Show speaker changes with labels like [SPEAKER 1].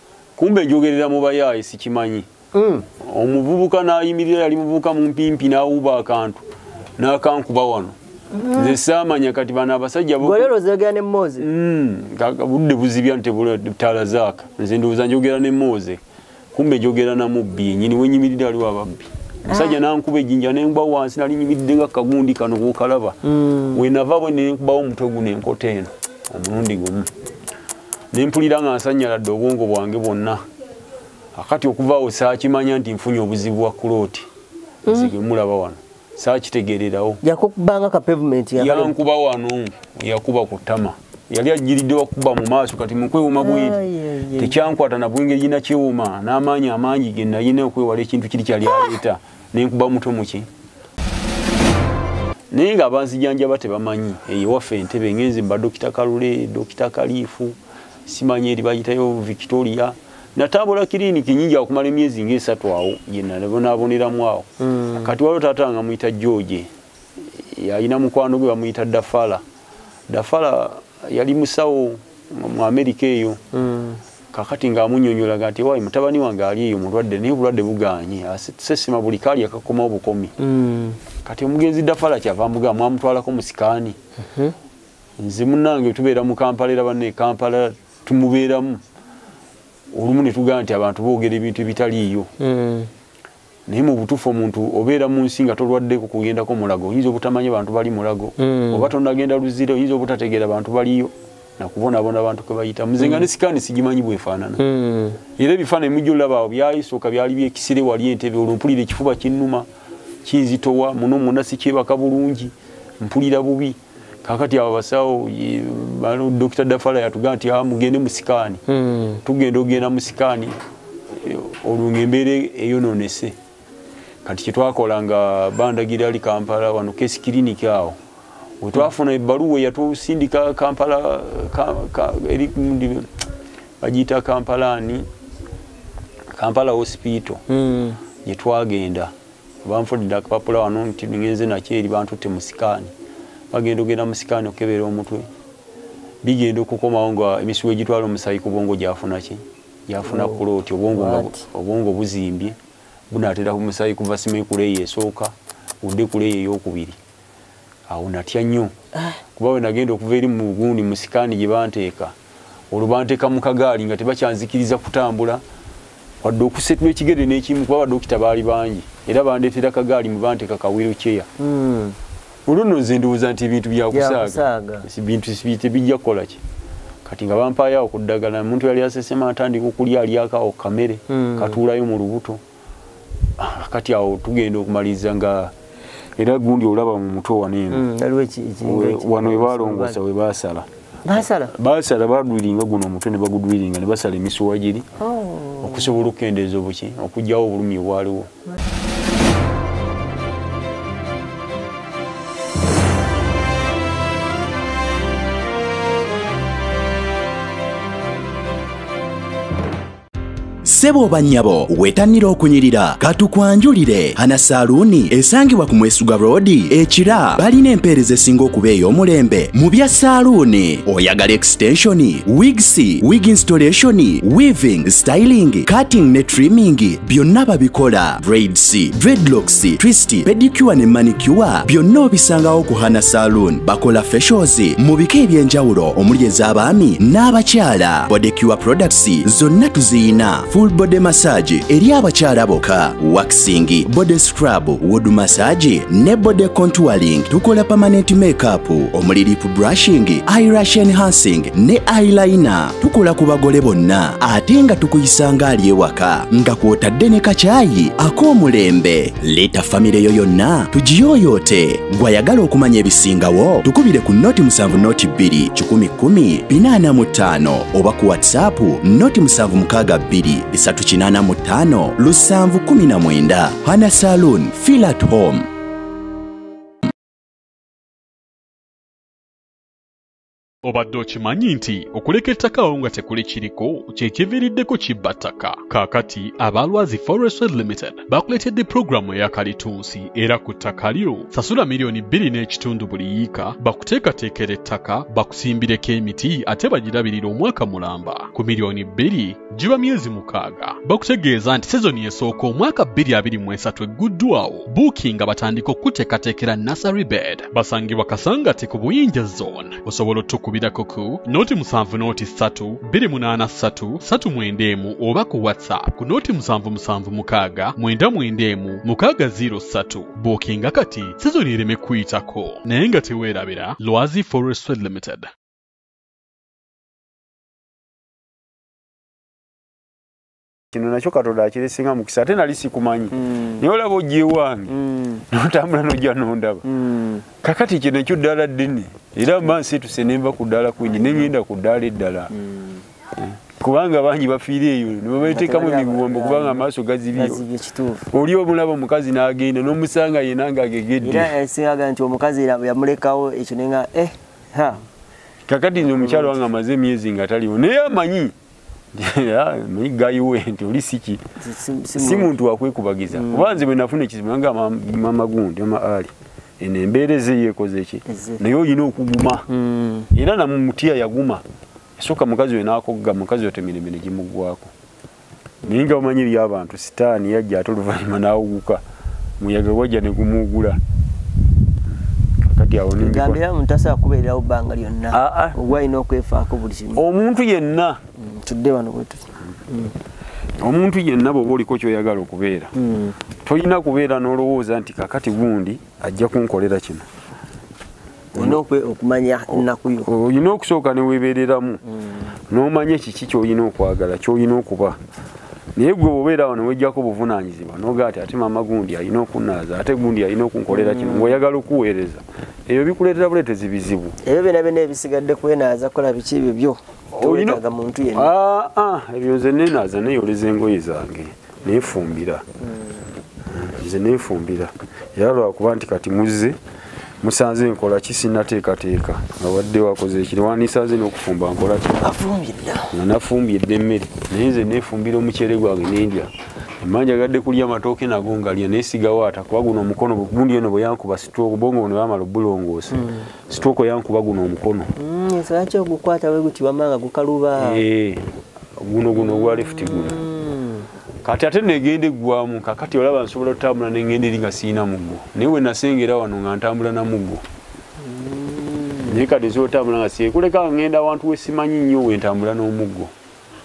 [SPEAKER 1] Kumbe njogerera mu bayaaye sikimanyi.
[SPEAKER 2] Mm.
[SPEAKER 1] omuvubuka n'ayimirira yali muvubuka mumpimpi n'awuba akantu n'akankuba wano. Nze saamanya kati bano abasajja Mm, kaka budde buzibya ntebutaala zaaka. Nze ndowooza njogera ne mooze kumbe njogera namubbi nyini wenyimirire aliwo ababbi omusajja nankuba ejjinja nengwa wansi nali nyimiridde nga kagundi kano kukalaba wenava bwe nenkubawo omutwe guno enkota eno omulundi gumu. Nempulira nga nsanyaladde obwongo bwange bwonna. Akati okuvaawo saakimanya nti nfunye obuzibu bwa kulooti. Nzige mulaba wano. Saakitegererawo.
[SPEAKER 2] Yakukubanga ka pavement
[SPEAKER 1] yankuba wano yakuba ku ttama. Yali ajiridde wakuba mu maaso kati mukwewuma bwiri tekyankwata na bwengeri gina kiwuma n'amaanyi amangi ge nalina okwewala ekintu kiri kyali aleeta nenkuba mutwe muki naye nga abanzijanjaba tebamanyi ewaffe entebe ngenzi mba dokita kalule dokita kaliifu simanyi eri bayitayo victoria. Natambula kiriniki nyingi akumala emyezi ngaesatu awo gyenabonaaboneramu awo. Kati waliwo taata nga muyita george yalina mukwano gwe bamuyita dafala. Dafala yali musawo mu amerika eyo kakati ngaamunyonyolaga nti wayi mutabani wange ali eyo mulwadde naye obulwadde buganye. Sesima buli kaali akakoma obukomi. Kati omugenzi dafala kyava mugaa mwamutwalako musikaani nze munange tubeera mu kampala era banne kampala tumubeeramu. Olumu ne tugamba nti abantu boogera ebintu ebitaliiyo. Naye mu butuufu omuntu obeera mu nsi nga tolwaddeko kugendako mulago oyinza obutamanya bantu bali mulago.
[SPEAKER 2] Mm.
[SPEAKER 1] oba tonagenda luzire oyinza obutategeera bantu baliyo nakubonaabona abantu kwe bayita. Muze nga ne sikaani sigimanyi bwefaanana. Era ebifaananyi mujja olabaawo byayisooka byali byekisire wali entebe olwo mpulira ekifuba kinnuma kinzitowa muno mwonna sikyebaka bulungi mpulira bubi. Kakati abo bano dokita dafala yatugamba nti "Ah, mugende mu sikaani tugenda ogenda mu sikaani eh, olwo ngaembeera eyononese. Kati kyetwakola nga bandagira ali kampala wano kesi kiriniki awo wetwafuna ebbaluwa eyatusindika kampala ka- ka- eri mundi- bagiyita kampalani kampala hospital. Gyetwagenda banfudidde akapapula wano nti ngenze nakyo eri bantutte mu sikaani bagenda ogenda mu sikaani okebera omutwe. Bigenda okukomawo nga emisiwo egitwala omusayi ku bwongo gyafuna ki? Gyafuna kulooti. Obwongo buzimbye. Bunaatera ku musayi kuva simanyi kuleeyo esooka budde kuleeyo eyokubiri awo natya nnyo. Kuba we nagenda okuva eri mu gundi mu sikaani gye banteeka. Olwo banteeka mu kagaali nga tebakyanzikiriza kutambula. Wadde okusetula ekigere n'ekimu kuba badokita baali bangi. Era bandeetera kagaali mu banteeka kawiroceya olwo nno nze ndowooza nti ebintu byakusaaga bintu tebijja kukola ki? Kati nga bampaayo ku ddagala omuntu yali asesema atandika okulya alyakawo kamere
[SPEAKER 2] Mm.
[SPEAKER 1] katuulayo mu lubuto. Ah, kati awo tugenda okumaliriza nga era gundi olaba mu mutwe wano eno
[SPEAKER 2] aliwo ekiringa
[SPEAKER 1] We-
[SPEAKER 2] eki-
[SPEAKER 1] wano we balongoosa we baasala
[SPEAKER 2] basala?
[SPEAKER 1] Badwiringa guno omutwe ne bagudwiringa ne basala emisuwa giri.
[SPEAKER 2] Oh.
[SPEAKER 1] okusobola okukendeeza obuki okugyawo obulumi obwaliwo
[SPEAKER 3] ssebo oba nnyabo wetannira okunyirira. Katukwanjulire hana saaluuni esangibwa ku mwesuga road ekira. Balina empeereza esinga okuba ey'omulembe. Mu bya saaluuni oyagala extension wigs wig installation weaving styling cutting ne trimming byonna babikola. Braids dreadlocks twist pedicure ne manicure byonna obisangawo ku hana saloon bakola facials mu bika eby'enjawulo omuli ez'abaami n'abakyala. Bodecure products zonna tuziyina. Full body massage eri abakyala bokka. Waxing body scrub wood massage ne body contouring. Tukola permanent makeup omuli lip brushing eyelash enhancing ne eyeliner. Tukola ku bagole bonna ate nga tukuyisanga ali ewaka. Nga kwotadde ne kacaayi ak'omulembe leeta famire yo yonna tugiyooyoote. Gwayagala okumanya ebisingawo tukubire ku noti 7 noti 2 110 45 oba ku whatsapp noti bisatu kinana mutano ttaano lusanvu kumi na mwenda hana saloon feel at home.
[SPEAKER 4] Obadde okimanyi nti okuleka ettaka awo nga tekuli kiriko kyekiviiriddeko kibba ttaka. Kaakati abalwazi forestry limited bakuleetedde pulogulaamu eya kalitunsi era ku ttaka lyo sasula miliyoni bbiri n'ekitundu buli yiika bakuteekateekera ettaka bakusimbireko emiti ate bagirabirira omwaka mulamba. Ku miliyoni bbiri giba myezi mukaaga bakutegeeza nti sezoni esooka omwaka 2023 egguddwawo buukinga batandika okuteekateekera nasary bed. Basangibwa kasangate ku buyinja zone. Osobola otukubirako ku noti 7 noti 3 283 391 oba ku whatsapp ku noti 776 991 603 buukinga kati sezoni ereme kuyitako naye nga teweerabira lwazi forestry limited
[SPEAKER 1] kino nakyo katonda akiresinga mukisa ate nali sikumanyi. Naye olaba ojja ewange notambula nojja nondaba. Kakati kino ekyo ddaala ddene era mba nseetuse nemba ku ddaala kwingi negenda ku ddaala eddala. Kubanga bangi bafiire eyo nebabateekamu emiguwombo kubanga amaaso gazibyo
[SPEAKER 2] Gazibye
[SPEAKER 1] oli omulaba omukazi n'agenda n'omusanga yena ng'agegedde
[SPEAKER 2] era esingaga nti omukazi yamulekawo ekyo nenga eh
[SPEAKER 1] kakati nze omukyalo wange amaze emyezi nga taliwo naye amanyi manyi gayiwe nti oli siki?
[SPEAKER 2] Si-
[SPEAKER 1] muntu wakwekubagiza kuba nze bwe nafuna ekizibu nga mama gundi ama ali. Eno embeera eze yeekoze ki? Naye olina okuguma.
[SPEAKER 2] Mm.
[SPEAKER 1] era namumutya yaguma. Esooka mukazi we n'akogga mukazi we temirembe ne gimuggwako naye nga bamanyi ebyabantu sitaani yajja ate oluvannyuma n'awuguka muyaga wajja ne gumuugula. Kakati awo
[SPEAKER 2] gambira
[SPEAKER 1] nimbikola
[SPEAKER 2] muntu tasobola kubeererawo bbanga lyonna.
[SPEAKER 1] Ah, ah.
[SPEAKER 2] oba alina okwefaako buli kimu.
[SPEAKER 1] Omuntu yenna
[SPEAKER 2] Mm, tudde wano bwe tuti
[SPEAKER 1] omuntu yenna bw'oba oliko kyoyagala okubeera
[SPEAKER 2] Mm.
[SPEAKER 1] tolina kubeera n'olowooza nti kakati gundi ajja kunkolera kino.
[SPEAKER 2] Okumanya ennaku yo.
[SPEAKER 1] Olina okusooka neweebereramu n'omanya kiki kyolina okwagala kyolina okuba. Naye gwe bwobeera awo newejjako buvunaanyizibwa nogaa ti ate mama gundi alina okunaaza ate gundi alina okunkolera kino ngaoyagala okuweereza. Ebyo bikuleetera buleetezi bizibu
[SPEAKER 2] ebyo byonna byonna ebisigadde kwenaaza kola biki ebyo tewetaaga muntu yenna.
[SPEAKER 1] Ah, ah, ebyo nze nenaaza neyoleza engoye zange neefumbira nze neefumbira era lwakuba nti kati muzze musanze nkola ki sinnateekateeka? Nga wadde wakoze ekiri wandisanze n'okufumba nkola ki? Nga nafumbye emmere naye nze neefumbira omuceere gwange nendya emanja gadde kulya amatooke nago ngalya nesigawo ata. Kuba guno omukono gundi eno bwe yankuba sitooko bongo buno bamala obulongoosa sitooko yankuba guno omukono.
[SPEAKER 2] Mm, lwaki ogukwata bwe guti wamanga gukaluba?
[SPEAKER 1] Eh, guno guno ogwa lefuti guno.
[SPEAKER 2] Mm.
[SPEAKER 1] kati ate negenda eggwamu kakati olaba nsobola otambula nengenda eri nga siina muggo naye we nasengera wano nga ntambula na muggo naye kati nsobola otambula nga sikuleka ngenda awantu wesimanyi nnyo wentambula n'omuggo